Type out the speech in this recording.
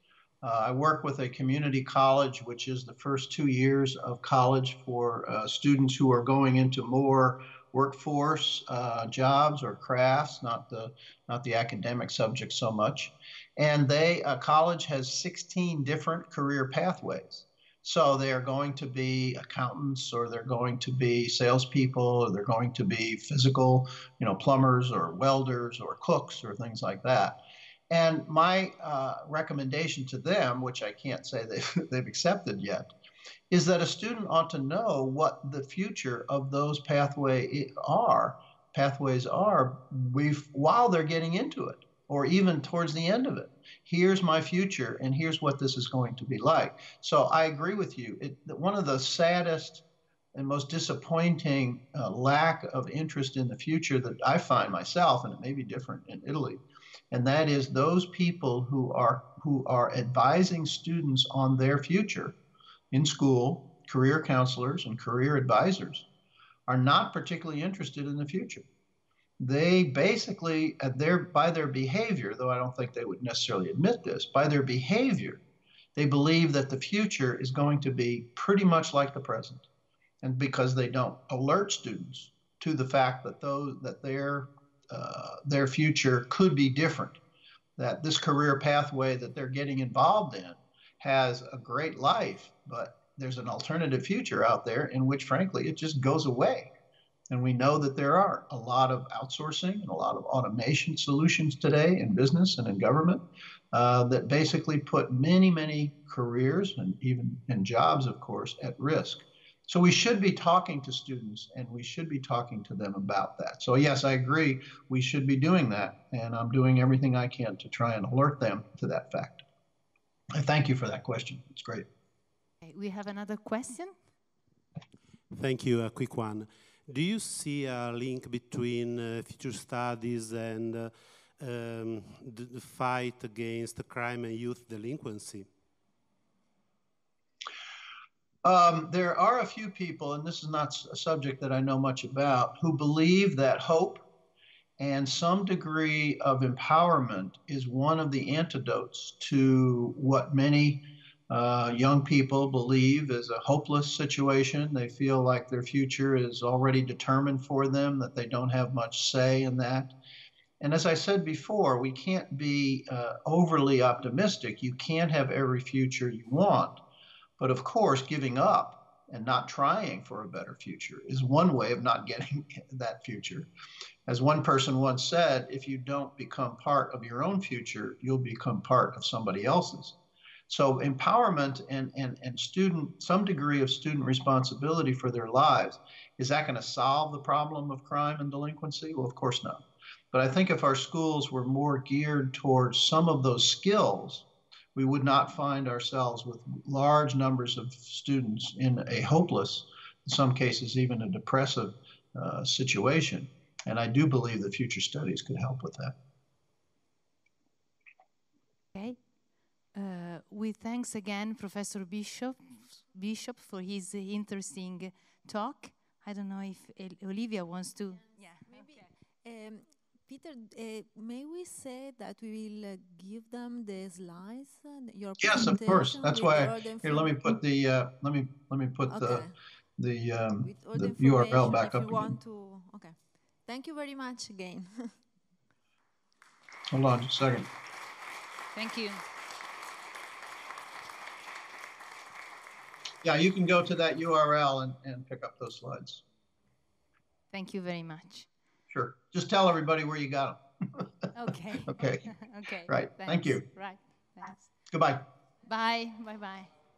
Uh, I work with a community college, which is the first two years of college for uh, students who are going into more workforce uh, jobs or crafts, not the not the academic subjects so much. And they uh, college has 16 different career pathways. So they are going to be accountants, or they're going to be salespeople, or they're going to be physical, you know, plumbers, or welders, or cooks, or things like that. And my uh, recommendation to them, which I can't say they've, they've accepted yet, is that a student ought to know what the future of those pathway are, pathways are we, while they're getting into it. or even towards the end of it. Here's my future, and here's what this is going to be like. So I agree with you. It, one of the saddest and most disappointing uh, lack of interest in the future that I find myself, and it may be different in Italy, and that is those people who are who are advising students on their future in school, career counselors and career advisors, are not particularly interested in the future. They basically their by their behavior though i don't think they would necessarily admit this by their behavior they believe that the future is going to be pretty much like the present. And because they don't alert students to the fact that those that their uh, their future could be different that this career pathway that they're getting involved in has a great life but there's an alternative future out there in which frankly it just goes away and we know that there are a lot of outsourcing and a lot of automation solutions today in business and in government uh, that basically put many, many careers and even in jobs, of course, at risk. So we should be talking to students and we should be talking to them about that. So, yes, I agree, we should be doing that. And I'm doing everything I can to try and alert them to that fact. I thank you for that question. It's great. We have another question. Thank you. A quick one. Do you see a link between uh, future studies and uh, um, the, the, fight against crime and youth delinquency? Um, there are a few people, and this is not a subject that I know much about, who believe that hope and some degree of empowerment is one of the antidotes to what many uh, young people believe is a hopeless situation. They feel like their future is already determined for them, that they don't have much say in that. And as I said before, we can't be uh, overly optimistic. You can't have every future you want. But of course, giving up and not trying for a better future is one way of not getting that future. As one person once said, if you don't become part of your own future, you'll become part of somebody else's. So empowerment and, and, and student, some degree of student responsibility for their lives, is that going to solve the problem of crime and delinquency? Well, of course not. But I think if our schools were more geared towards some of those skills, we would not find ourselves with large numbers of students in a hopeless, in some cases even a depressive uh, situation. And I do believe that future studies could help with that. Okay. Uh, we thanks again Professor Bishop, Bishop for his uh, interesting talk. I don't know if El Olivia wants to. Yeah, maybe. Okay. Um, Peter, uh, may we say that we will uh, give them the slides? your yes, of course. That's why. I, here, let me put the uh, let me let me put okay. the the um, the, the URL back up again. Want to, okay. Thank you very much again. Hold on just a second. Thank you. yeah, you can go to that URL and, and pick up those slides. Thank you very much. Sure. Just tell everybody where you got them. okay. okay. okay. Right. Thanks. Thank you. Right. Thanks. Goodbye. Bye. Bye bye.